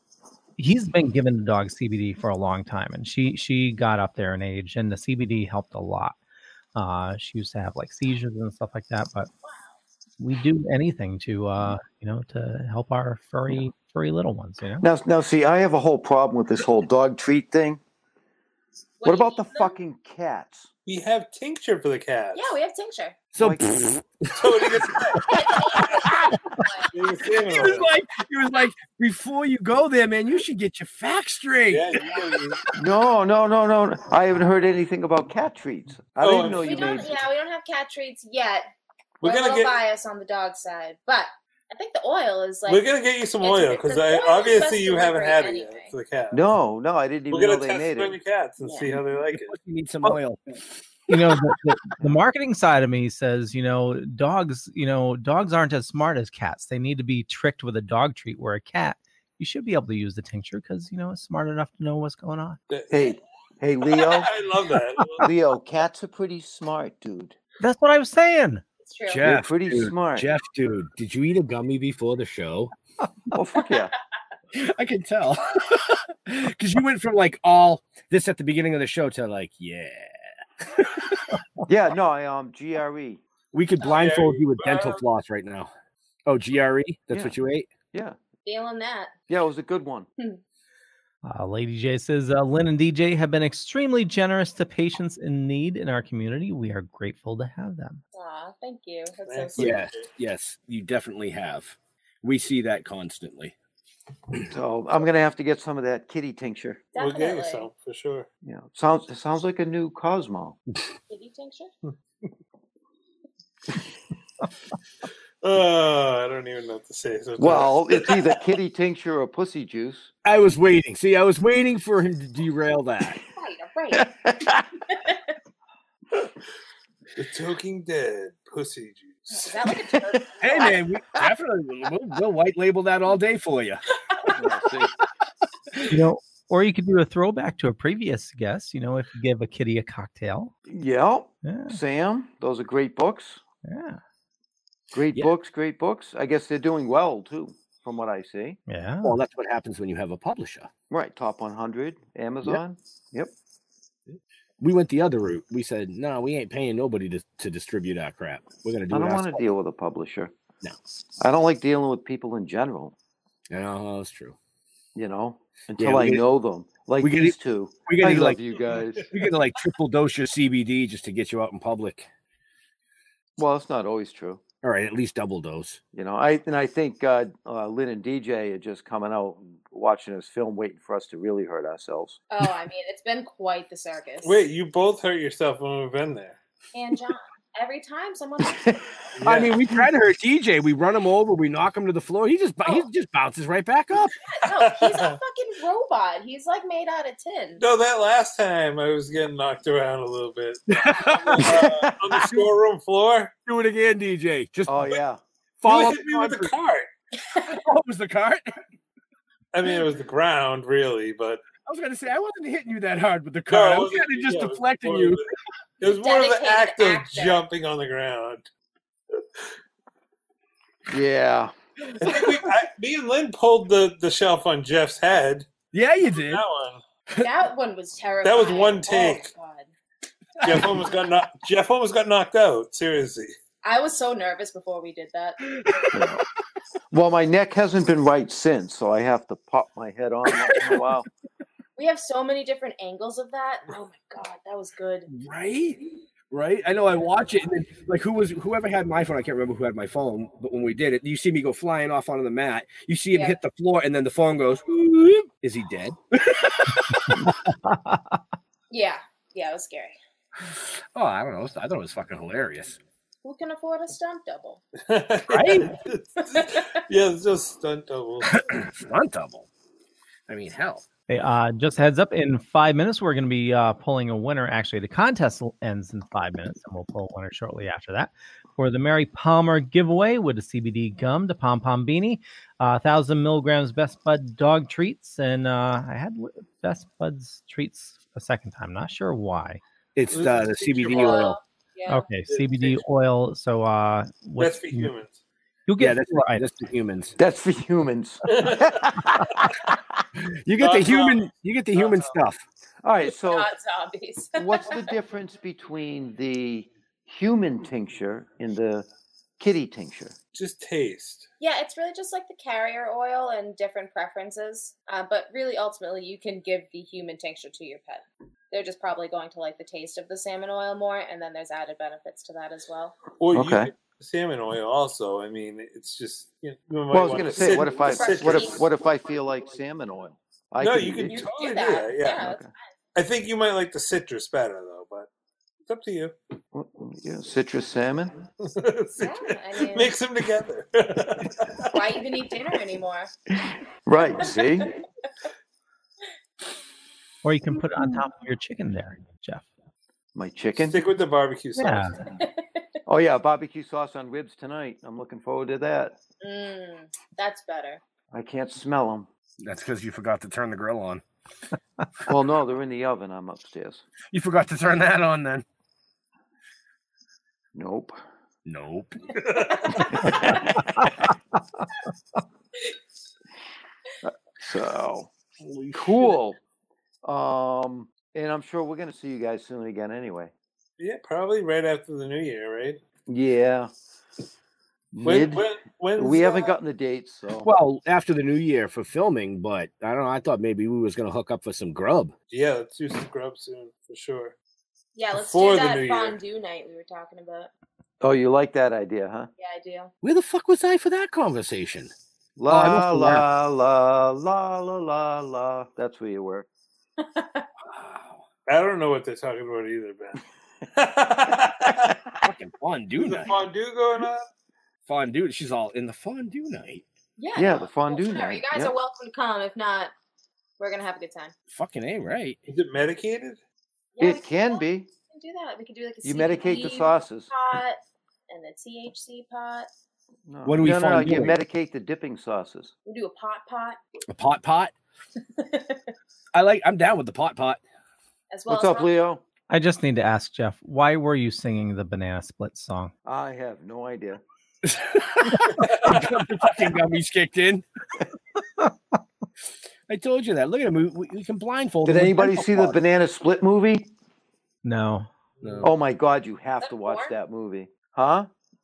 he's been giving the dog CBD for a long time, and she she got up there in age, and the CBD helped a lot. Uh, she used to have like seizures and stuff like that, but we do anything to uh, you know to help our furry furry little ones. You know, Now, now, see, I have a whole problem with this whole dog treat thing. What, about the fucking cats? We have tincture for the cats. Yeah, we have tincture. So, he was like, he was like, before you go there, man, you should get your facts straight. no, no, no, no. I haven't heard anything about cat treats. I Oh, didn't know we you don't, made. yeah, we don't have cat treats yet. We're We're, gonna a little get- bias on the dog side, but I think the oil is like We're gonna get you some it's- oil it's- because the I oil is obviously best you haven't delivery had it anyway. yet for the cats. No, no, I didn't We're even know gonna they test made it on the it. cats and see how they like it. You need Oh. some oil. you know the, the, the marketing side of me says you know dogs you know dogs aren't as smart as cats they need to be tricked with a dog treat where a cat you should be able to use the tincture because you know it's smart enough to know what's going on Hey, hey, Leo. I love that. Leo, cats are pretty smart, dude. that's what i was saying It's true. They're pretty smart. Jeff, dude, did you eat a gummy before the show? Oh fuck yeah! I can tell because you went from like all this at the beginning of the show to like, yeah, yeah. No, I um GRE. we could blindfold you with dental floss right now. Oh, GRE, that's Yeah. what you ate. Yeah, feeling that. yeah, it was a good one. Uh, Lady J says, uh, Lynn and DJ have been extremely generous to patients in need in our community. We are grateful to have them. Aw, thank you. That's so Yes, sweet. yes, you definitely have. We see that constantly. So I'm gonna have to get some of that kitty tincture. We'll get you Definitely. some Oh, for sure. You know, sounds it sounds like a new Cosmo. Kitty tincture? Oh, I don't even know what to say. sometimes. Well, it's either kitty tincture or pussy juice. I was waiting. See, I was waiting for him to derail that. Right, right. the Talking Dead pussy juice. Is that like a turd? hey, man, we definitely we'll, we'll white label that all day for you. You know, or you could do a throwback to a previous guest, you know, if you give a kitty a cocktail. Yep. Sam, those are great books. Yeah. Great books, great books. I guess they're doing well too, from what I see. Yeah. Well, that's what happens when you have a publisher. Right, top 100, Amazon. Yep. We went the other route. We said, no, we ain't paying nobody to, to distribute our crap. We're gonna do. I it don't want ourselves." to deal with a publisher. No. I don't like dealing with people in general, No, Uh-huh, that's true. you know, Yeah, until we I gotta- know them. Like we gotta- these two. we gotta I do love like- you guys. You're gonna like triple dose your CBD just to get you out in public. Well, it's not always true. All right, at least double dose. You know, I and I think uh, uh, Lynn and DJ are just coming out and watching this film, waiting for us to really hurt ourselves. Oh, I mean, it's been quite the circus. Wait, you both hurt yourself when we've been there. And John, every time someone I mean, we try to hurt DJ. We run him over. We knock him to the floor. He just bo- he just bounces right back up. no, he's a fucking robot. He's like made out of tin. No, that last time I was getting knocked around a little bit Uh, on the storeroom floor. Do it again, DJ. Just Oh yeah, follow you up hit me with on- the cart. Oh, it was the cart. I I mean, it was the ground, really, but was gonna say I wasn't hitting you that hard with the No, cart. it I was wasn't- kind of just yeah, it was deflecting more of you. the- It was more of the Dedicated act of actor. jumping on the ground. yeah. I think we, I, me and Lynn pulled the, the shelf on Jeff's head. Yeah, you did. That one. That one was terrible. That was Oh, one take. Jeff almost got knocked. Jeff almost got knocked out. Seriously. I was so nervous before we did that. Well, my neck hasn't been right since, so I have to pop my head on once in a while. We have so many different angles of that. Oh my god, that was good. Right? Right? I know I watch it and then like who was whoever had my phone, I can't remember who had my phone, but when we did it, you see me go flying off onto the mat. You see him Yeah. hit the floor and then the phone goes, "Whoop." is he dead? Yeah, yeah, it was scary. Oh, I don't know. I thought it was fucking hilarious. Who can afford a stunt double? Right? Yeah, it's just stunt double. Stunt double. I mean, hell. Hey, uh, just a heads up, in five minutes, we're going to be uh, pulling a winner. Actually, the contest l- ends in five minutes, and we'll pull a winner shortly after that for the Mary Palmer giveaway with a CBD gum, the Pom Pom Beanie, uh, 1,000 milligrams Best Bud dog treats. And uh, I had w- Best Bud's treats a second time. Not sure why. It's This uh, is the picture CBD of- oil. Yeah. Okay, CBD oil. So, uh, That's what's for in your- humans. You'll get yeah, that's four right. items. That's the humans. That's for humans. you get the human. You get the human stuff. All right, so Not zombies. what's the difference between the human tincture and the kitty tincture? Just taste. Yeah, it's really just like the carrier oil and different preferences. Uh, but really, ultimately, you can give the human tincture to your pet. They're just probably going to like the taste of the salmon oil more, and then there's added benefits to that as well. Or Okay. you could salmon oil also. I mean, it's just you know, you might Well, I was want going to cit- say, what if I citrus. what if what if I feel like salmon oil? I no, could you can eat- totally do that. Yeah, I think you might like the citrus better though, but it's up to you. yeah, citrus salmon. I mean- Mix them together. Why even eat dinner anymore? Right. See. Or you can put it on top of your chicken there, Jeff. My chicken. Stick with the barbecue sauce. Yeah. Oh yeah, barbecue sauce on ribs tonight. I'm looking forward to that. Mm, that's better. I can't smell them. That's because you forgot to turn the grill on. Well, no, they're in the oven. I'm upstairs. You forgot to turn that on then. Nope. Nope. so cool. Um, and I'm sure we're going to see you guys soon again. Anyway. yeah, probably right after the new year, right? Yeah. When, Mid- when, when's, we haven't uh, gotten the dates, so Well, after the new year for filming, but I don't know. I thought maybe we was gonna hook up for some grub. Yeah, let's do some grub soon for sure. Yeah, let's Before do the that new year. fondue night we were talking about. Oh, you like that idea, huh? Yeah, I do. Where the fuck was I for that conversation? La Oh, I must have la la la la la la. That's where you were. I don't know what they're talking about either, Ben. Fucking fondue Is the night. fondue going on? Fondue. She's all in the fondue night. Yeah. Yeah, no, the fondue sure, You night, guys yeah. are welcome to come. If not, we're gonna have a good time. Fucking a right. Is it medicated? Yeah, we it can be. We can do that. We can do like a You medicate the CBD sauces. pot and the THC pot. No. What do we no, no, no, you fondueing? medicate the dipping sauces. We do a pot pot A pot pot. I like. I'm down with the pot pot. as well. as Leo? I just need to ask Jeff, why were you singing the Banana Split song? I have no idea. the fucking gummies kicked in. I told you that. Look at him. We, we- we can blindfold. Did him with anybody blindfold see the pods. Banana Split movie? No. Oh my God, you have to watch that movie. Huh?